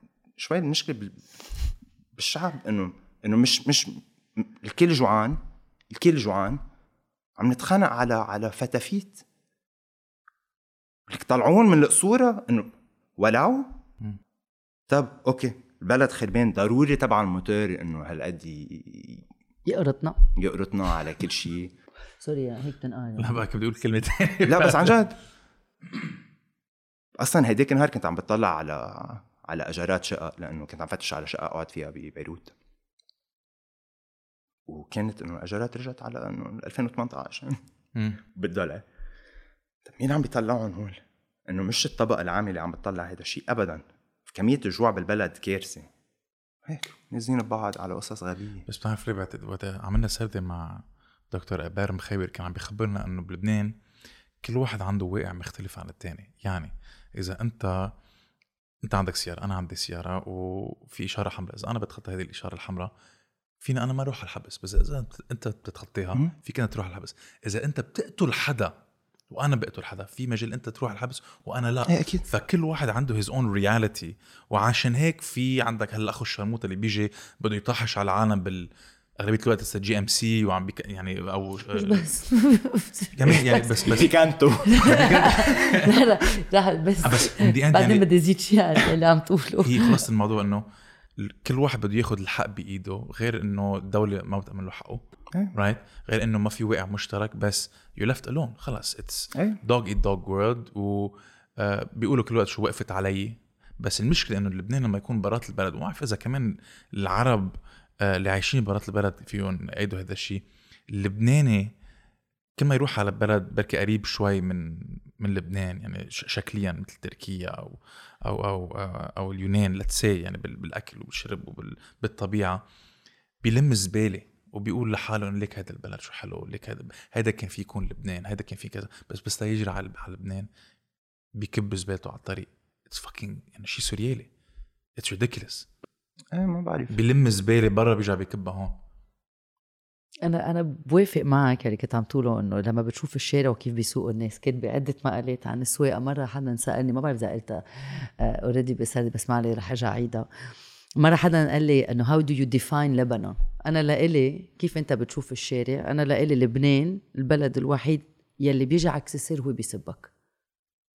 شوي المشكلة بال- بالشعب إنه إنه مش مش الكل جوعان الكل جوعان عم نتخانق على على فتافيت لك طلعون من القصورة إنه ولعوا طب أوكي البلد خربان ضروري تبع الموتور إنه هالقد ي- يقرطنا. يقرطنا على كل شيء سوري هيك تنقال. لا بقى بدي أقول كلمتين لا بس عن جد. أصلا هيديك النهار كنت عم بطلع على على أجارات شقق لأنه كنت عم فتش على شقة اقعد فيها ببيروت. وكانت إنه الأجارات رجعت على إنه 2018 مم. بالدولار. طب مين عم بيطلعهم هول؟ إنه مش الطبقه العامله اللي عم بتطلع هذا الشيء ابدا. كمية الجوع بالبلد كارثة. هيك نازلين ببعض على قصص غبية. بس بتعرف ليه بعتقد وقت عملنا سردة مع دكتور ابار مخيبر كان عم بيخبرنا إنه بلبنان كل واحد عنده واقع مختلف عن الثاني يعني إذا انت أنت عندك سيارة أنا عندي سيارة وفي إشارة حمراء. إذا أنا بتخطى هذه الإشارة الحمراء فينا أنا ما أروح على الحبس. بس إذا أنت- انت بتتخطيها. فيك أنت تروح على الحبس. إذا أنت بتقتل حدا وأنا بقتل حدا في مجال أنت تروح على الحبس وأنا لا. إيه أكيد. فكل واحد عنده هيز اون رياليتي وعشان هيك في عندك هلأ أخو الشرموطة اللي بيجي بده يطحش على العالم بال أغلبية الوقت هسه جي ام سي وعم بيك يعني أو مش بس. كمان يعني بس بس في كانتو لا لا لا بس. بس the end بعدين يعني بدي أزيد شيء على اللي عم تقوله. هي خلص الموضوع إنه كل واحد بده ياخذ الحق بإيده غير إنه الدولة ما بتأمن له حقه. رايت غير إنه ما في واقع مشترك بس يو ليفت الون خلص. اتس دوغ ايت دوغ وورلد و آه، بيقولوا كل وقت شو وقفت علي. بس المشكلة إنه لبنان لما يكون برات البلد وما بعرف إذا كمان العرب آه، اللي عايشين برات البلد فيهم يعيدوا هذا الشيء. اللبناني كل ما يروح على بلد بركي قريب شوي من من لبنان يعني شكليا مثل تركيا أو أو أو آه، أو اليونان لتسي يعني بال- بالأكل والشرب وبالطبيعه بيلم الزباله وبيقول لحاله ليك هذا البلد شو حلو ليك هذا هذا كان في يكون لبنان هذا كان في كذا. بس بس يجري على لبنان بيكب زبالته على الطريق. اتس فاكينج يعني شيء سوريالي. اتس ريديكولس إيه ما بعرف. بيلم زبالة برا بيرجع بيكبها هون. أنا أنا بوافق معك اللي كنت عم تقوله إنه لما بتشوف الشارع وكيف بيسوقوا الناس كنت بعده مقالات عن السواقة مرة حدا سألني ما بعرف إذا قلتها اوريدي بسردي بس ما علي رح أرجع أعيدها. مرة حدا قال لي إنه هاو دو يو ديفاين لبنان أنا لإلي كيف أنت بتشوف الشارع؟ أنا لإلي لبنان البلد الوحيد يلي بيجي عكس السير هو بيسبك.